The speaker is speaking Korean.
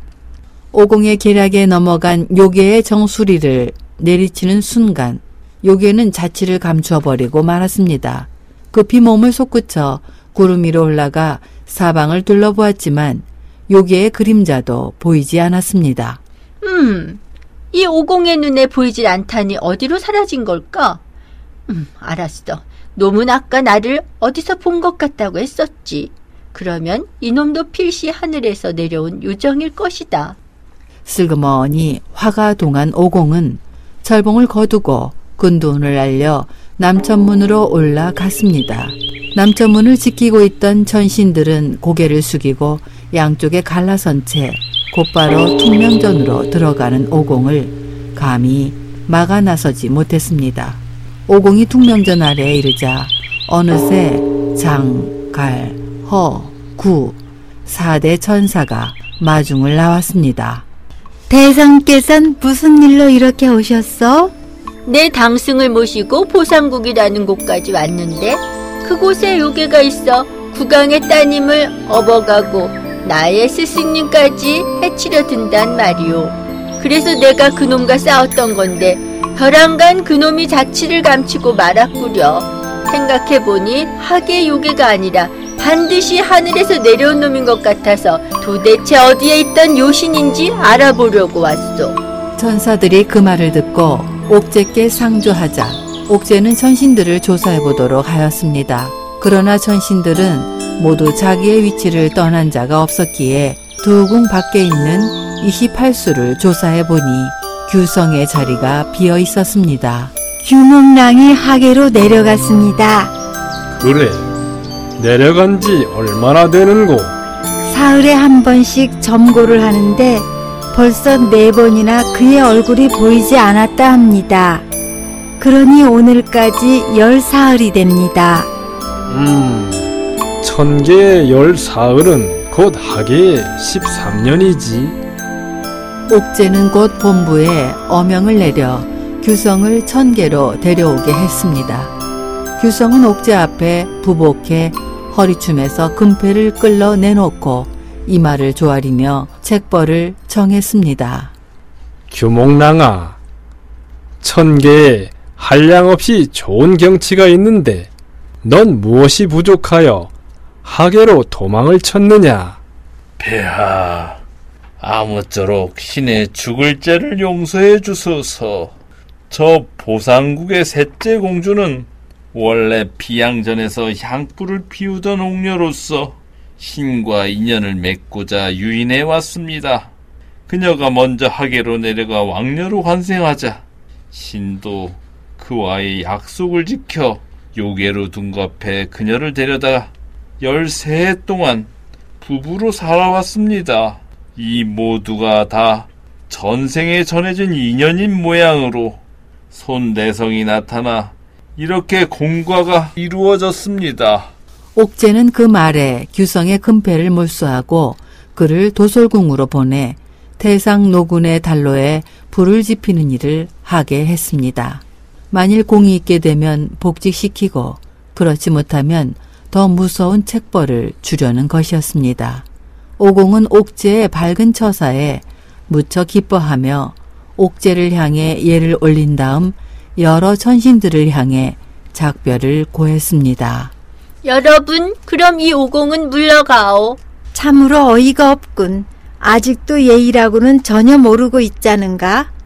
오공의 계략에 넘어간 요괴의 정수리를 내리치는 순간 요괴는 자취를 감추어 버리고 말았습니다. 급히 몸을 솟구쳐 구름 위로 올라가 사방을 둘러보았지만 요괴의 그림자도 보이지 않았습니다. 음, 이 오공의 눈에 보이질 않다니 어디로 사라진 걸까? 음, 알았어. 놈은 아까 나를 어디서 본 것 같다고 했었지. 그러면 이놈도 필시 하늘에서 내려온 요정일 것이다. 슬그머니 화가 동한 오공은 철봉을 거두고 근두운을 알려 남천문으로 올라갔습니다. 남천문을 지키고 있던 전신들은 고개를 숙이고 양쪽에 갈라선 채 곧바로 퉁명전으로 들어가는 오공을 감히 막아 나서지 못했습니다. 오공이 퉁명전 아래에 이르자 어느새 장, 갈, 허, 구, 사대 천사가 마중을 나왔습니다. 대상께선 무슨 일로 이렇게 오셨어? 내 당승을 모시고 보상국이라는 곳까지 왔는데 그곳에 요괴가 있어 국왕의 따님을 업어가고 나의 스승님까지 해치려 든단 말이오. 그래서 내가 그놈과 싸웠던 건데 벼랑간 그놈이 자취를 감추고 말았구려. 생각해보니 하계 요괴가 아니라 반드시 하늘에서 내려온 놈인 것 같아서 도대체 어디에 있던 요신인지 알아보려고 왔소. 천사들이 그 말을 듣고 옥제께 상조하자 옥제는 천신들을 조사해 보도록 하였습니다. 그러나 천신들은 모두 자기의 위치를 떠난 자가 없었기에 두 궁 밖에 있는 28수를 조사해 보니 규성의 자리가 비어 있었습니다. 규몽랑이 하계로 내려갔습니다. 그래. 내려간 지 얼마나 되는고? 사흘에 한 번씩 점고를 하는데 벌써 네 번이나 그의 얼굴이 보이지 않았다 합니다. 그러니 오늘까지 열 사흘이 됩니다. 음, 천계의 열 사흘은 곧 하계의 13년이지. 옥제는 곧 본부에 어명을 내려 규성을 천계로 데려오게 했습니다. 규성은 옥제 앞에 부복해 허리춤에서 금패를 끌러 내놓고 이마를 조아리며 책벌을 정했습니다. 규목랑아, 천계에 한량 없이 좋은 경치가 있는데 넌 무엇이 부족하여 하계로 도망을 쳤느냐? 폐하, 아무쪼록 신의 죽을 죄를 용서해 주소서. 저 보상국의 셋째 공주는 원래 비양전에서 향불을 피우던 옥녀로서 신과 인연을 맺고자 유인해 왔습니다. 그녀가 먼저 하계로 내려가 왕녀로 환생하자 신도 그와의 약속을 지켜 요괴로 둔갑해 그녀를 데려다 13해 동안 부부로 살아왔습니다. 이 모두가 다 전생에 전해진 인연인 모양으로 손내성이 나타나 이렇게 공과가 이루어졌습니다. 옥제는 그 말에 규성의 금패를 몰수하고 그를 도솔궁으로 보내 태상 노군의 달로에 불을 지피는 일을 하게 했습니다. 만일 공이 있게 되면 복직시키고 그렇지 못하면 더 무서운 책벌을 주려는 것이었습니다. 오공은 옥제의 밝은 처사에 무척 기뻐하며 옥제를 향해 예를 올린 다음 여러 천신들을 향해 작별을 고했습니다. 여러분, 그럼 이 오공은 물러가오. 참으로 어이가 없군. 아직도 예의라고는 전혀 모르고 있자는가?